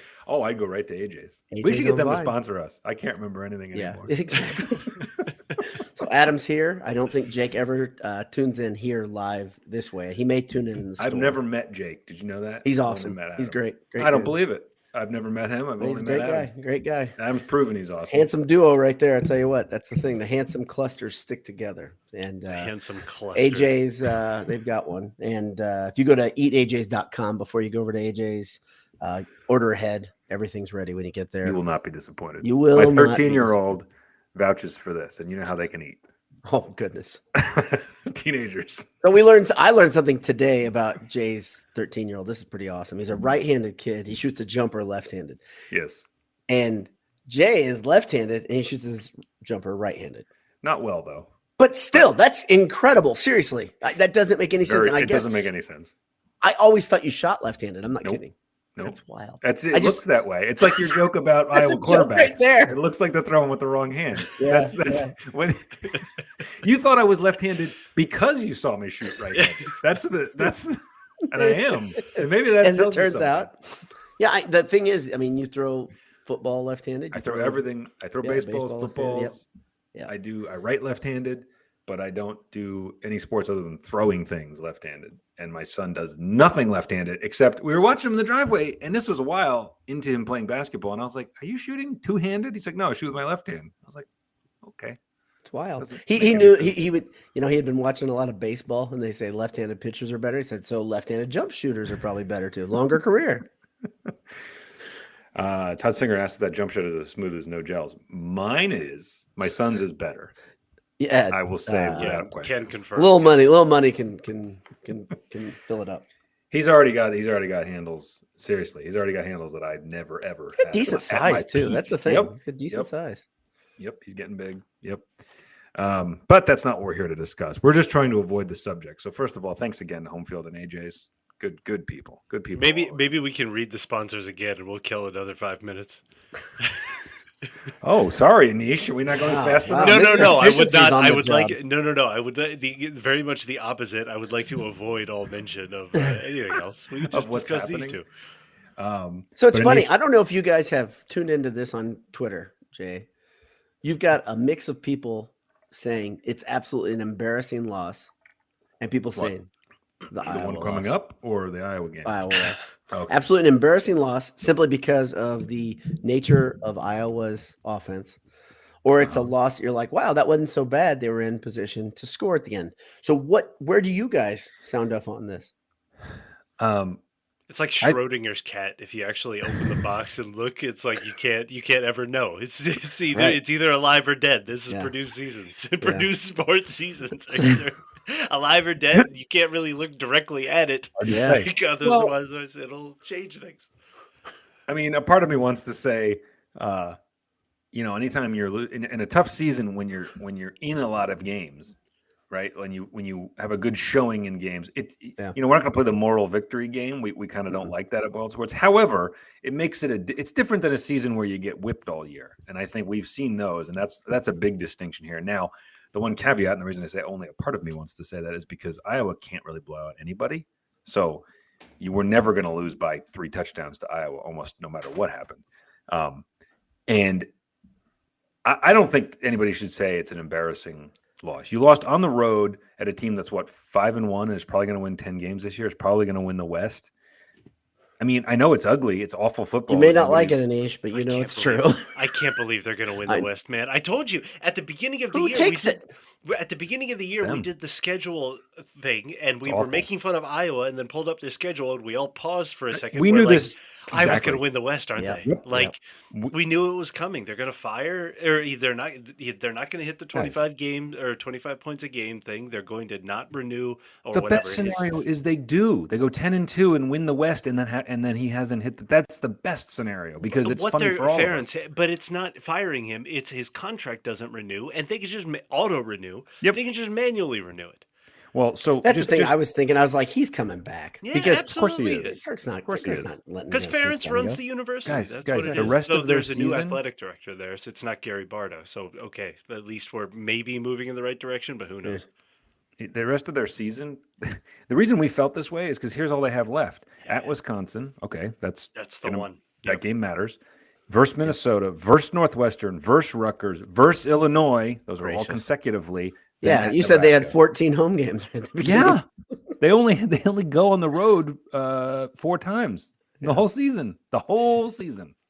oh i'd go right to aj's, we AJ's should get on them to Vine. sponsor us i can't remember anything Yeah, anymore exactly. so Adam's here. I don't think Jake ever uh, tunes in here live this way. He may tune in in the. i've store. never met jake did you know that He's I've only awesome. met He's Adam. great. great i don't dude. believe it i've never met him i've He's only a met great adam guy. Great guy. Adam's proven he's awesome. Handsome duo right there. I tell you what, that's the thing. The handsome clusters stick together, and uh, handsome cluster. AJ's, uh, they've got one. And uh, if you go to eataj's.com before you go over to AJ's, uh, order ahead. Everything's ready when you get there. You will not be disappointed. You will My not be 13 year old vouches for this, and you know how they can eat. Oh, goodness. Teenagers. So we learned, I learned something today about Jay's 13 year old. This is pretty awesome. He's a right handed kid. He shoots a jumper left handed. Yes. And Jay is left handed and he shoots his jumper right handed. Not well, though. But still, that's incredible. Seriously, I- that doesn't make any sense. Very- and I it guess doesn't make any sense. I always thought you shot left handed. I'm not Nope. kidding. No. That's wild. That's it. I it just- looks that way. It's like your joke about That's Iowa a joke right quarterbacks. there. It looks like they're throwing with the wrong hand. Yeah, that's that's when you thought I was left-handed because you saw me shoot right. handed That's the that's the, and I am. And maybe that as it tells you turns something. out. Yeah, I, the thing is, I mean, you throw football left-handed. I you throw everything. I throw yeah, baseballs, baseball left-handed, footballs. yep. Yeah. I do. I write left-handed. but I don't do any sports other than throwing things left handed. And my son does nothing left handed except we were watching him in the driveway. And this was a while into him playing basketball. And I was like, Are you shooting two handed? He's like, No, I shoot with my left hand. I was like, Okay. It's wild. Doesn't He, make he any knew he, sense. he would you know he had been watching a lot of baseball and they say left-handed pitchers are better. He said so left-handed jump shooters are probably better too. Longer career. Uh, Todd Singer asked if that jump shot is as smooth as no gels. Mine is. My son's is better. Yeah, I will say Uh, without yeah, question. can confirm. little money, little money can can can can fill it up. He's already got. He's already got handles. Seriously, he's already got handles that I've never ever. He's got had. decent At my size too. peak. That's the thing. Yep. He's got decent Yep. size. Yep, he's getting big. Yep. Um, but that's not what we're here to discuss. We're just trying to avoid the subject. So first of all, thanks again to Homefield and AJ's. Good, good people. Good people. maybe all over. maybe we can read the sponsors again and we'll kill another five minutes. Oh, sorry, Anish. Are we not going Wow, fast Ah, wow. enough? no, no, Mr. no. I would Oh, Efficiency's not. on I the would like. job. No, no, no. I would like the very much the opposite. I would like to avoid all mention of uh, anything else. We can Of just what's discuss these happening? two. Um, So it's but funny. Anish- I don't know if you guys have tuned into this on Twitter, Jay. You've got a mix of people saying it's absolutely an embarrassing loss, and people What? saying the, the one coming up or the Iowa game? Iowa. loss. Okay. Absolutely an embarrassing loss simply because of the nature of Iowa's offense. Or it's a Uh-huh. loss you're like, wow, that wasn't so bad. They were in position to score at the end. So what where do you guys sound off on this? Um, It's like I- Schrodinger's cat. If you actually open the box and look, it's like you can't you can't ever know. It's it's either Right. it's either alive or dead. This is Yeah. produced seasons. produced sports seasons. right there. alive or dead. You can't really look directly at it. hard to Yeah. say. Because Well- otherwise it'll change things. I mean, a part of me wants to say, uh, you know, anytime you're lo- in, in a tough season when you're when you're in a lot of games, right? When you when you have a good showing in games, it Yeah. you know we're not going to play the moral victory game. We we kind of don't like that at World Sports. However, it makes it a di- it's different than a season where you get whipped all year, and I think we've seen those, and that's that's a big distinction here. Now, the one caveat and the reason I say only a part of me wants to say that is because Iowa can't really blow out anybody, so you were never going to lose by three touchdowns to Iowa, almost no matter what happened. Um, and I, I don't think anybody should say it's an embarrassing loss. You lost on the road at a team that's what five and one and is probably going to win ten games this year. It's probably going to win the West. I mean, I know it's ugly. It's awful football. You may that not like nobody- it, Anish, but you I know can't it's believe- true. I can't believe they're going to win the I- West, man. I told you at the beginning of the Who year. takes we did, it? At the beginning of the year, we them. did the schedule thing, and we were awful. making fun of Iowa, and then pulled up their schedule, and we all paused for a second. We We're knew like, this. Iowa's exactly. going to win the West, aren't Yeah. they? Yep. Like Yep. we knew it was coming. They're going to fire, or e, they're not. They're not going to hit the twenty-five game or twenty-five points a game thing. They're going to not renew or the whatever. best it is. scenario is they do. They go ten and two and win the West, and then ha- and then he hasn't hit. The, that's the best scenario because it's what funny they're for all fair of and us. sa- but it's not firing him. It's his contract doesn't renew, and they can just auto renew. Yep. They can just manually renew it. Well, so That's just- the thing just- I was thinking. I was like, he's coming back. Yeah, because of course he absolutely. is. Kirk's not, Of course he Kirk's is. not letting Because this- this Ferentz thing runs go. the university. Guys, That's guys, what it is. the rest Though of their there's a new season- athletic director there, so it's not Gary Bardo. So okay, at least we're maybe moving in the right direction, but who knows? the rest of their season. The reason we felt this way is because here's all they have left at Wisconsin. Okay, that's That's the You know, one. that Yep. game matters. Versus Minnesota, versus Northwestern, versus Rutgers, versus Illinois. Those are all Gracious. consecutively. then Yeah, at you said they had Nebraska. 14 home games. At the beginning. Yeah, they only they only go on the road uh, four times the Yeah. whole season. The whole season.